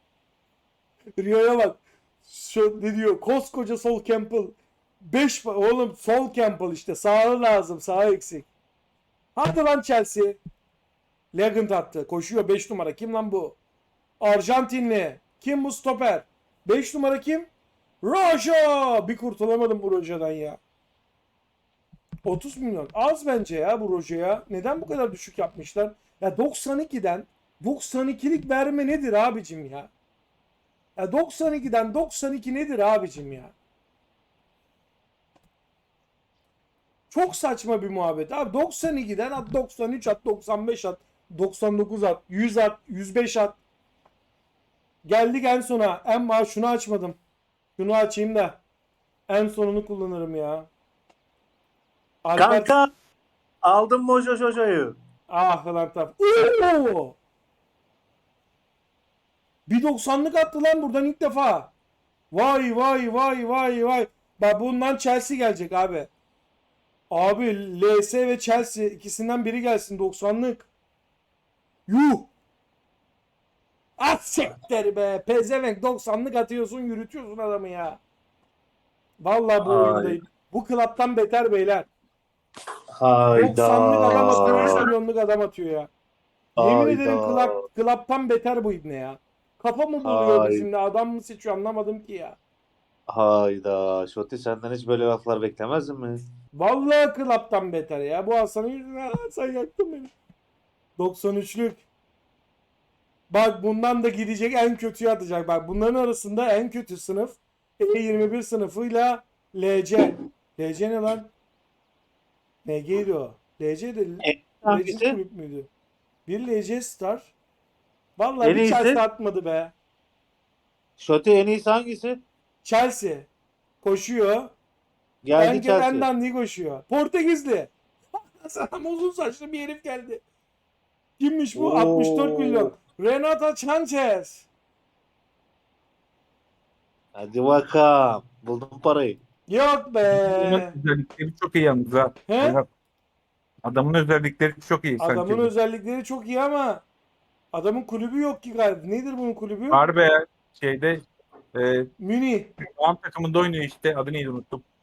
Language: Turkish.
Rio'ya bak. Şu ne diyor? Koskoca Sol Campbell. 5 oğlum Sol Campbell işte. Sağı lazım. Sağı eksik. Hadi lan Chelsea. Legend attı. Koşuyor 5 numara. Kim lan bu? Arjantinli. Kim bu stoper? 5 numara kim? Rojo. Bir kurtulamadım bu Rojo'dan ya. 30 milyon. Az bence ya bu Rojo'ya. Neden bu kadar düşük yapmışlar? Ya 92'den 92'lik verme nedir abicim ya? Ya 92'den 92 nedir abicim ya? Çok saçma bir muhabbet. Abi 92'den at 93 at 95 at 99 at 100 at 105 at. Geldik en sona. En Aa, şunu açmadım. Şunu açayım da en sonunu kullanırım ya. Alper- Kanka aldın mı o Jojo'yu? Ah lan. Oo! Bir 90'lık attı lan buradan ilk defa. Vay vay vay vay vay. Bak bundan Chelsea gelecek abi. Abi LS ve Chelsea ikisinden biri gelsin 90'lık. Yuh. At siktir be. Pezevenk 90'lık atıyorsun yürütüyorsun adamı ya. Vallahi bu Ay. oyundayım. Bu klaptan beter beyler. Hayda. 90'lık adam atıyor, 3 milyonluk adam atıyor ya. Yemin Hayda. ederim klap, klaptan beter bu ibne ya. Kafa mı buluyor Ay. bizimle adam mı seçiyor anlamadım ki ya. Hayda. Şoti senden hiç böyle laflar beklemezdin mi? Vallahi klaptan beter ya. Bu Hasan'ın yüzünden sen yaktın beni. 93'lük. Bak bundan da gidecek en kötüyü atacak. Bak bunların arasında en kötü sınıf E21 sınıfıyla LC. LC ne lan? NG'ydi o. LC de Legend Hangisi? kulüp müydü? Bir LC Star. Vallahi En bir iyisi? Chelsea atmadı be. Şoti en iyisi hangisi? Chelsea. Koşuyor. Geldi en Chelsea. en dandiği koşuyor. Portekizli. Sana uzun saçlı bir herif geldi. Kimmiş bu? Oo. 64 milyon. Renato Sanchez. Hadi bakalım. Buldum parayı. Yok Adamın be. özellikleri çok iyi yalnız ha. He? Adamın özellikleri çok iyi Adamın sanki. özellikleri çok iyi ama adamın kulübü yok ki galiba. Nedir bunun kulübü? Var be şeyde e, Münih. Doğan takımında oynuyor işte. Adı neydi unuttum.